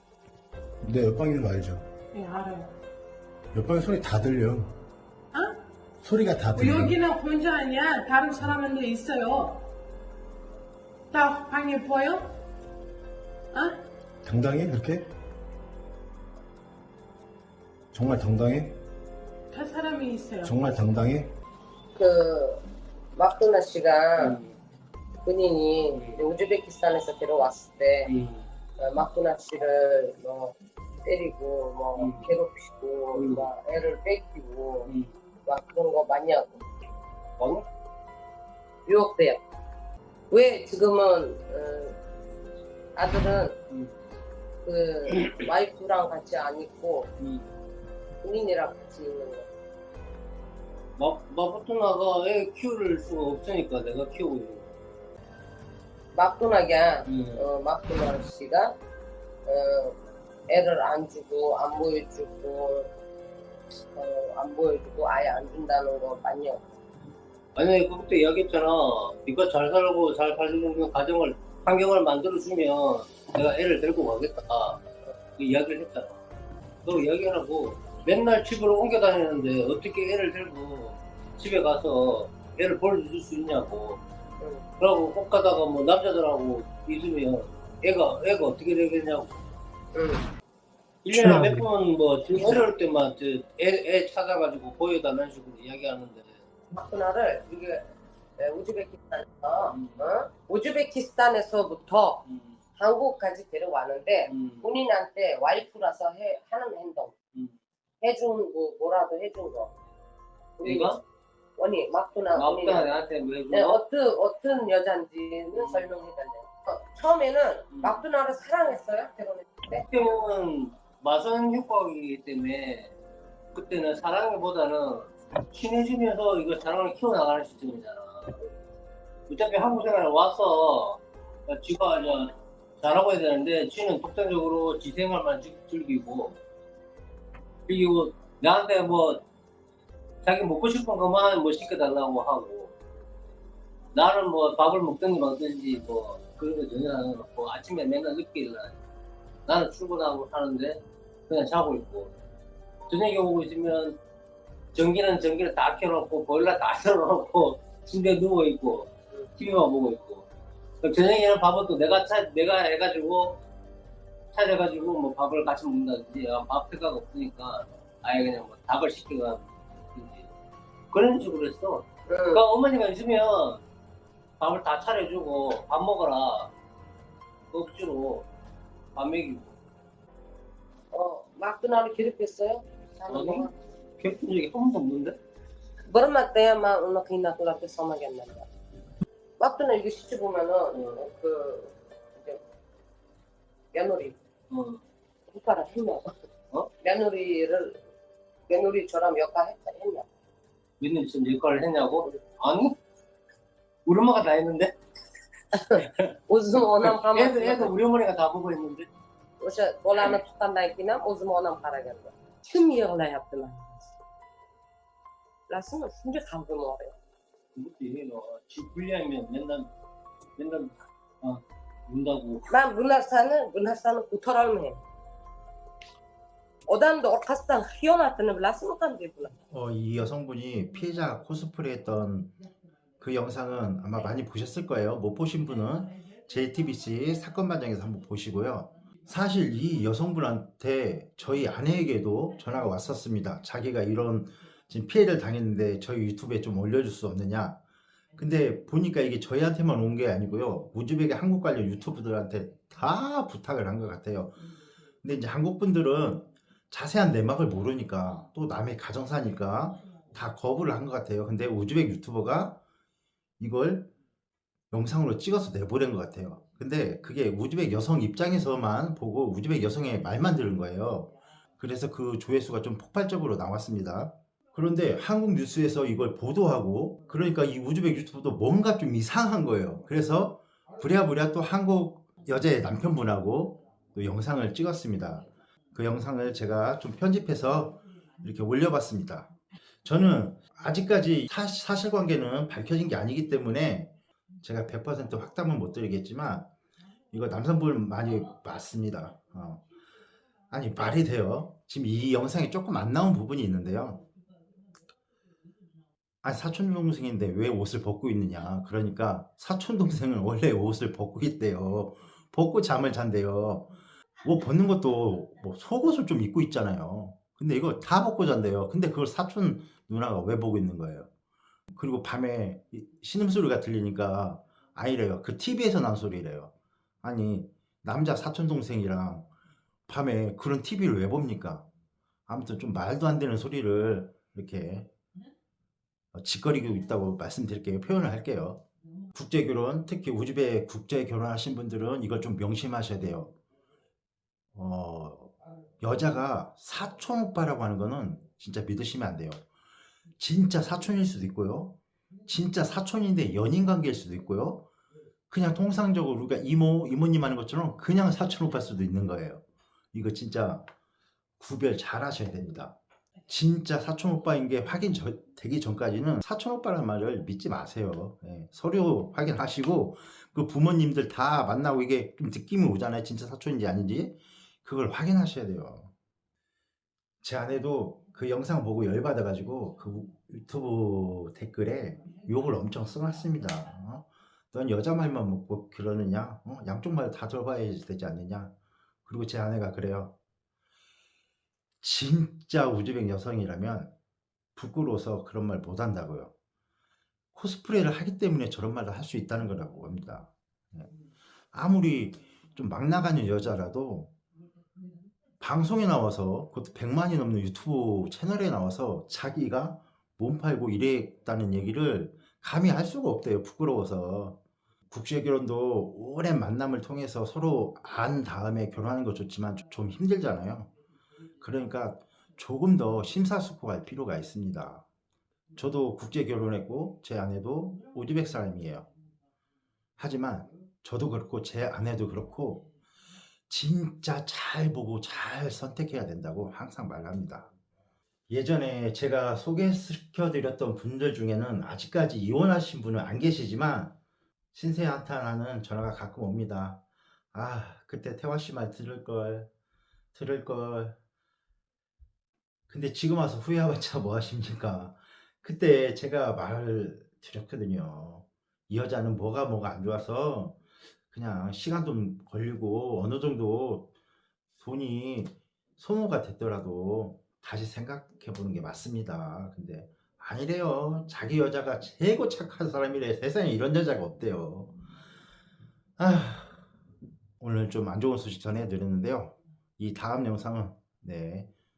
내 옆방인 거 알죠? 예, 알아요. 옆방에 소리 다 들려. 어? 소리가 다 들려. 여기는 혼자 아니야. 다른 사람들도 있어요. 다 방에 보여? 어? 당당해 그렇게? 정말 당당해? 다 사람이 있어요. 정말 당당해? 그 막도나 씨가 본인이 우즈베키스탄에서 데려왔을 때 어, 막도나 씨를 뭐 때리고 뭐 음. 괴롭히고 음. 막 애를 뺏기고 막 그런 거 많이 하고 뭐? 유혹돼요. 왜 지금은 어, 아들은 음. 그 와이프랑 같이 안 있고 음. 본인이랑 같이 있는 거. 마, 마포토나가 애 키울 수가 없으니까 내가 키우고 있는 거야. 막도나가 음. 어, 막도나 씨가 어, 애를 안 주고 안 보여주고 어, 안 보여주고 아예 안 준다는 거 하고 아니 그때 이야기했잖아 네가 잘 살고 잘 살리는 가정을 환경을 만들어주면 내가 애를 데리고 가겠다 그 이야기를 했잖아 너 이야기하라고 맨날 집으로 옮겨 다니는데 어떻게 애를 들고 집에 가서 애를 보여줄 수 있냐고 응. 그러고 꼭 가다가 뭐 남자들하고 있으면 애가 애가 어떻게 되겠냐고 응. 1년에 몇 번 뭐 어려울 때만 저 애, 애 찾아가지고 보여달라는 식으로 이야기하는데 막도나를 이게 에, 우즈베키스탄에서 음. 어? 우즈베키스탄에서부터 음, 한국까지 데려왔는데 음, 본인한테 와이프라서 해, 하는 행동 음. 해준 거 뭐라도 해준 거 내가? 아니 막도나 본인이 마음대로 나한테 뭐 해주나? 네, 어떤 어떤 여잔지는 설명해달래요. 어, 처음에는 음. 막도나를 사랑했어요 결혼했을 때. 그때는 마선 효과이기 때문에 그때는 사랑보다는 친해지면서 이거 사랑을 키워나가는 시스템이잖아. 어차피 한국 생활에 와서 지가 저 잘하고 해야 되는데 지는 독단적으로 지 생활만 즐- 즐기고 그리고 나한테 뭐 자기 먹고 싶은 것만 뭐 시켜달라고 하고 나는 뭐 밥을 먹든지 말든지 뭐 그런 거 전혀 안 해놓고 아침에 맨날 늦게 일어나 나는 출근하고 하는데 그냥 자고 있고 저녁에 오고 있으면 전기는 전기를 다 켜놓고 보일러 다 켜놓고 침대에 누워 있고 TV만 보고 있고. 저녁에는 밥은 또 내가 차 내가 해가지고 찾아가지고 뭐 밥을 같이 먹는다든지 아, 밥 생각 없으니까 아예 그냥 뭐 닭을 시켜가든지 그런 식으로 했어. 응. 그러니까 어머니가 있으면 밥을 다 차려주고 밥 먹어라 억지로 밥 먹이고 어 막도나를 괴롭혔어요. 아니. 괴롭힌 적이 한 번도 없는데 Bermata mah una kina kula ke sama gananda. 막도나 이거 시치 보면은 그 이제 며느리 어. 국가를 했냐? 어? 며느리를 며느리처럼 역할 했- 했냐? 믿는 지금 역할을 했냐고? 아니 우리 엄마가 다 했는데 O'zim onam 애도 우리 어머니가 다 보고 o'sha bolani tuqqandan keyin ham o'zim onam qaraganda kim yig'layapti man bilasizmi shunga qalbim og'riyapti 그것도 얘기해요 집 분리하면 맨날 맨날 어, 운다고 man bu narsani bu narsani ko'tarolmayman odamni orqasidan xiyonatini bilasizmi qanday bo'ladi 어, 이 여성분이 피해자 코스프레 했던 그 영상은 아마 많이 보셨을 거예요. 못 보신 분은 JTBC 사건 반장에서 한번 보시고요. 사실 이 여성분한테 저희 아내에게도 전화가 왔었습니다. 자기가 이런 지금 피해를 당했는데 저희 유튜브에 좀 올려줄 수 없느냐. 근데 보니까 이게 저희한테만 온 게 아니고요. 우즈벡의 한국 관련 유튜브들한테 다 부탁을 한 것 같아요. 근데 이제 한국 분들은 자세한 내막을 모르니까 또 남의 가정사니까 다 거부를 한 것 같아요. 근데 우즈벡 유튜버가 이걸 영상으로 찍어서 내보낸 것 같아요. 근데 그게 우즈벡 여성 입장에서만 보고 우즈벡 여성의 말만 들은 거예요. 그래서 그 조회수가 좀 폭발적으로 나왔습니다. 그런데 한국 뉴스에서 이걸 보도하고 그러니까 이 우즈벡 유튜브도 뭔가 좀 이상한 거예요. 그래서 부랴부랴 또 한국 여자의 남편분하고 또 영상을 찍었습니다. 그 영상을 제가 좀 편집해서 이렇게 올려봤습니다. 저는 아직까지 사, 사실 관계는 밝혀진 게 아니기 때문에 제가 100% 확답은 못 드리겠지만 이거 남성분 많이 맞습니다. 어. 아니 말이 돼요. 지금 이 영상에 조금 안 나온 부분이 있는데요. 아니 사촌 동생인데 왜 옷을 벗고 있느냐? 그러니까 사촌 동생은 원래 옷을 벗고 있대요. 벗고 잠을 잔대요. 뭐 벗는 것도 뭐 속옷을 좀 입고 있잖아요. 근데 이거 다 벗고 잔대요. 근데 그걸 사촌 누나가 왜 보고 있는 거예요? 그리고 밤에 이 신음소리가 들리니까 아이래요. 그 TV에서 난 소리래요. 아니 남자 사촌 동생이랑 밤에 그런 TV를 왜 봅니까? 아무튼 좀 말도 안 되는 소리를 이렇게 어, 짓거리고 있다고 말씀드릴게요. 표현을 할게요. 국제 결혼, 특히 우즈베 국제 결혼하신 분들은 이걸 좀 명심하셔야 돼요. 어, 여자가 사촌 오빠라고 하는 거는 진짜 믿으시면 안 돼요. 진짜 사촌일 수도 있고요. 진짜 사촌인데 연인 관계일 수도 있고요. 그냥 통상적으로 우리가 이모, 이모님 하는 것처럼 그냥 사촌 오빠일 수도 있는 거예요. 이거 진짜 구별 잘 하셔야 됩니다. 진짜 사촌 오빠인 게 확인 저- 되기 전까지는 사촌 오빠라는 말을 믿지 마세요. 예, 서류 확인하시고 그 부모님들 다 만나고 이게 좀 느낌이 오잖아요. 진짜 사촌인지 아닌지 그걸 확인하셔야 돼요. 제 아내도 그 영상 보고 열받아가지고 그 유튜브 댓글에 욕을 엄청 써놨습니다. 어? 넌 여자 말만 먹고 그러느냐? 어? 양쪽 말 다 들어봐야 되지 않느냐? 그리고 제 아내가 그래요. 진짜 우즈벡 여성이라면 부끄러워서 그런 말 못한다고요. 코스프레를 하기 때문에 저런 말을 할 수 있다는 거라고 합니다. 예. 아무리 좀 막 나가는 여자라도 방송에 나와서 그것도 100만이 넘는 유튜브 채널에 나와서 자기가 몸 팔고 이랬다는 얘기를 감히 할 수가 없대요. 부끄러워서. 국제 결혼도 오랜 만남을 통해서 서로 안 다음에 결혼하는 거 좋지만 좀 힘들잖아요. 그러니까 조금 더 심사숙고할 필요가 있습니다. 저도 국제 결혼했고 제 아내도 우즈벡 사람이에요. 하지만 저도 그렇고 제 아내도 그렇고 진짜 잘 보고 잘 선택해야 된다고 항상 말합니다. 예전에 제가 소개시켜드렸던 분들 중에는 아직까지 이혼하신 분은 안 계시지만 신세 한탄하는 전화가 가끔 옵니다. 아, 그때 태화 씨 말 들을 걸, 들을 걸. 근데 지금 와서 후회해봤자 뭐 하십니까? 그때 제가 말을 드렸거든요. 이 여자는 뭐가 뭐가 안 좋아서 그냥 시간 좀 걸리고 어느 정도 돈이 소모가 됐더라도 다시 생각해 보는 게 맞습니다. 근데 아니래요. 자기 여자가 최고 착한 사람이래. 세상에 이런 여자가 없대요. 아, 오늘 좀 안 좋은 소식 전해드렸는데요. 이 다음 영상은 네